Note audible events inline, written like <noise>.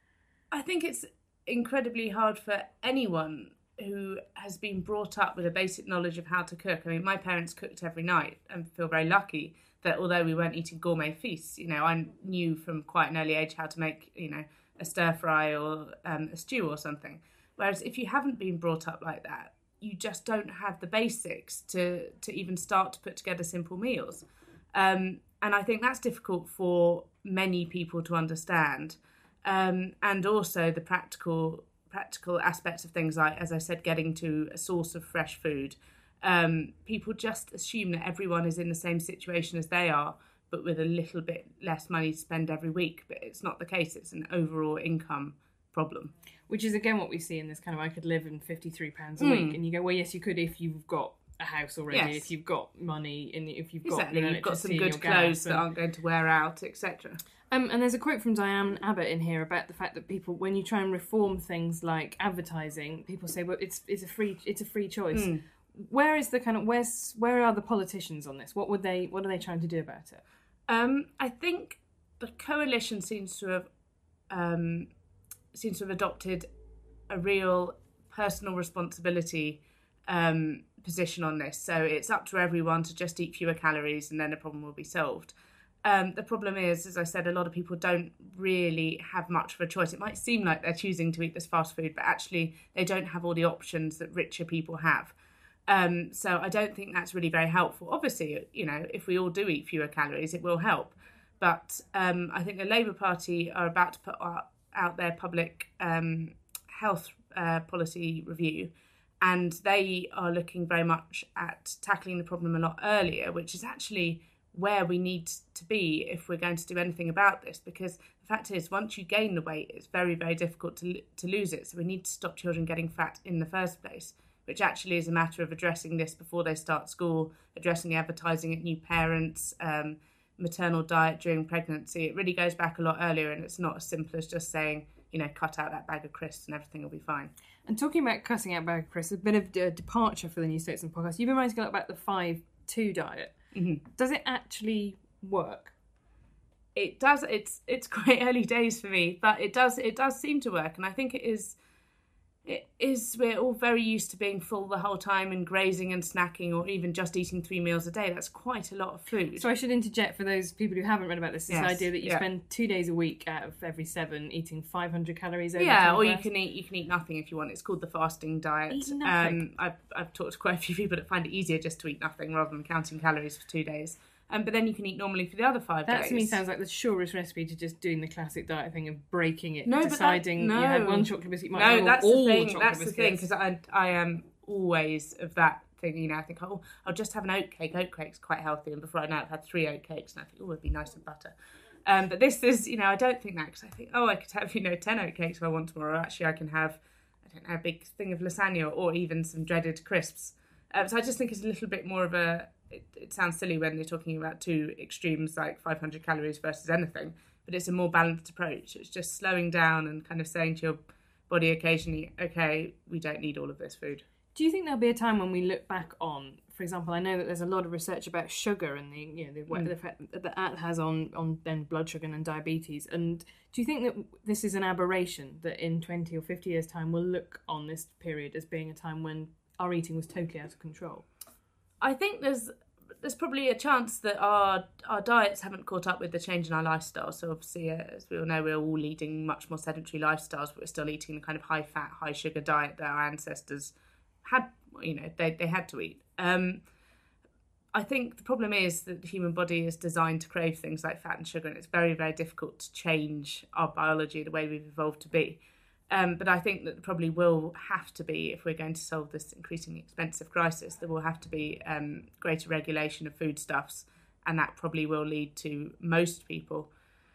I think it's incredibly hard for anyone who has been brought up with a basic knowledge of how to cook. I mean, my parents cooked every night and feel very lucky that although we weren't eating gourmet feasts, you know, I knew from quite an early age how to make, you know, a stir fry or um, a stew or something. Whereas if you haven't been brought up like that, you just don't have the basics to to even start to put together simple meals. Um, and I think that's difficult for many people to understand. Um, and also the practical practical aspects of things like, as I said, getting to a source of fresh food. Um, people just assume that everyone is in the same situation as they are, but with a little bit less money to spend every week. But it's not the case. It's an overall income problem. Which is again what we see in this kind of I could live in fifty three pounds a Hmm. week, and you go, well, yes, you could if you've got a house already, Yes. if you've got money, and if you've got Exactly, you've got some good clothes that aren't going to wear out, etc. Um, and there's a quote from Diane Abbott in here about the fact that people, when you try and reform things like advertising, people say, "Well, it's it's a free it's a free choice." Hmm. Where is the kind of where's where are the politicians on this? What would they what are they trying to do about it? Um, I think the coalition seems to have um, seems to have adopted a real personal responsibility um, position on this. So it's up to everyone to just eat fewer calories, and then the problem will be solved. Um, the problem is, as I said, a lot of people don't really have much of a choice. It might seem like they're choosing to eat this fast food, but actually they don't have all the options that richer people have. Um, so I don't think that's really very helpful. Obviously, you know, if we all do eat fewer calories, it will help. But um, I think the Labour Party are about to put out, out their public um, health uh, policy review, and they are looking very much at tackling the problem a lot earlier, which is actually where we need to be if we're going to do anything about this. Because the fact is, once you gain the weight, it's very, very difficult to, to lose it. So we need to stop children getting fat in the first place, which actually is a matter of addressing this before they start school, addressing the advertising at new parents. Um, maternal diet during pregnancy it really goes back a lot earlier and it's not as simple as just saying you know cut out that bag of crisps and everything will be fine And talking about cutting out bag of crisps, a bit of a departure for the New Statesman podcast. You've been writing about the five two diet. Mm-hmm. Does it actually work? it does it's it's <laughs> quite early days for me but it does it does seem to work and i think it is it is we're all very used to being full the whole time and grazing and snacking or even just eating three meals a day that's quite a lot of food So I should interject for those people who haven't read about this. This Yes, idea that you yeah. spend two days a week out of every seven eating 500 calories. Over yeah, or you can eat you can eat nothing if you want. It's called the fasting diet. Eat nothing. Um, I've I've talked to quite a few people that find it easier just to eat nothing rather than counting calories for two days. Um, but then you can eat normally for the other five That days. to me sounds like the surest recipe to just doing the classic diet thing of breaking it, No, but that- deciding you had one chocolate biscuit. You might no, that's all the thing. chocolate That's the thing because I I am always of that thing. You know, I think oh I'll just have an oat cake. Oat cake's quite healthy, and before I know it, I've had three oat cakes, and I think oh it'd be nice with butter. Um, but this is you know I don't think that because I think oh I could have you know ten oat cakes if I want tomorrow. Actually, I can have I don't know a big thing of lasagna or even some dreaded crisps. Um, so I just think it's a little bit more of a. It, it sounds silly when you're talking about two extremes like 500 calories versus anything, but it's a more balanced approach. It's just slowing down and kind of saying to your body occasionally, okay, we don't need all of this food. Do you think there'll be a time when we look back on, for example, I know that there's a lot of research about sugar and the you know the, Mm. the effect that that has on on then blood sugar and diabetes. And do you think that this is an aberration that in 20 or 50 years' time we'll look on this period as being a time when our eating was totally out of control? I think there's there's probably a chance that our our diets haven't caught up with the change in our lifestyle. So obviously, uh, as we all know, we're all leading much more sedentary lifestyles, but we're still eating the kind of high fat, high sugar diet that our ancestors had. You know, they they had to eat. Um, I think the problem is that the human body is designed to crave things like fat and sugar, and it's very, very difficult to change our biology the way we've evolved to be. Um, but I think that probably will have to be, if we're going to solve this increasingly expensive crisis, there will have to be um, greater regulation of foodstuffs, and that probably will lead to most people,